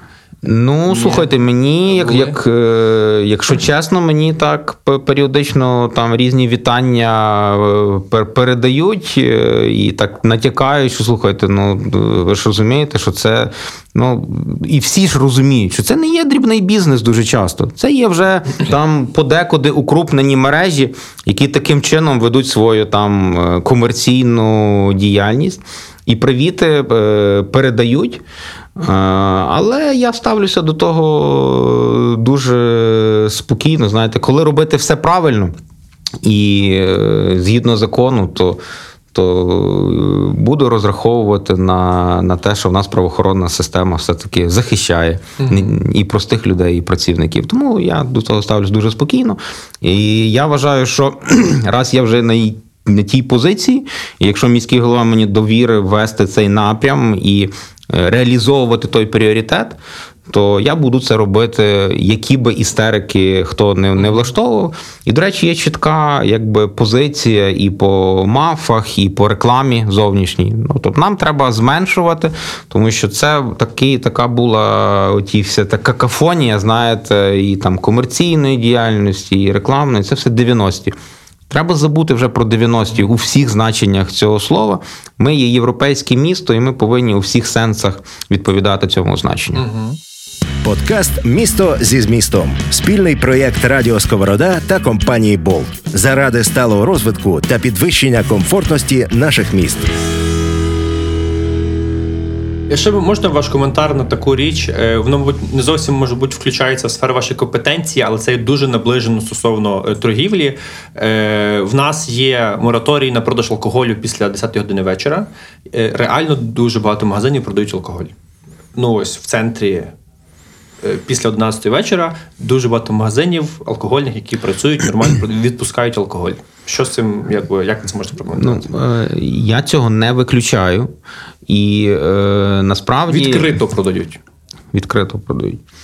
Ну, Ні. слухайте, мені, як, як, е, якщо чесно, мені так періодично там різні вітання е, передають е, і так натякають, що слухайте, ну ви ж розумієте, що це. Ну і всі ж розуміють, що це не є дрібний бізнес дуже часто. Це є вже там подекуди укрупнені мережі, які таким чином ведуть свою там комерційну діяльність і привіти передають. Але я ставлюся до того дуже спокійно. Знаєте, коли робити все правильно і е, згідно закону, то то буду розраховувати на на те, що в нас правоохоронна система все-таки захищає mm-hmm. і простих людей, і працівників. Тому я до того ставлюсь дуже спокійно. І я вважаю, що раз я вже на на тій позиції, і якщо міський голова мені довірив вести цей напрям і Е, реалізовувати той пріоритет, то я буду це робити, які би істерики хто не не влаштовував. І, до речі, є чітка якби позиція і по мафах, і по рекламі зовнішній. Ну тобто нам треба зменшувати, тому що це такий, така була оті вся та какафонія, знаєте, і там комерційної діяльності, і рекламної. Це все 90-ті. Треба забути вже про 90-ті у всіх значеннях цього слова. Ми є європейське місто, і ми повинні у всіх сенсах відповідати цьому значенню. Угу. Подкаст Місто зі змістом спільний проєкт Радіо Сковорода та компанії Болт заради сталого розвитку та підвищення комфортності наших міст. Ще можна ваш коментар на таку річ. Е, воно, мабуть, не зовсім може бути включається в сферу вашої компетенції, але це дуже наближено стосовно е, торгівлі. Е, в нас є мораторій на продаж алкоголю після 10 години вечора. Реально дуже багато магазинів продають алкоголь. Ну ось в центрі. Після 11 вечора дуже багато магазинів алкогольних, які працюють нормально відпускають алкоголь. Що з цим, якби як ви це можете прокоментувати? Ну, Я цього не виключаю. І е, насправді відкрито продають. Відкрито продають.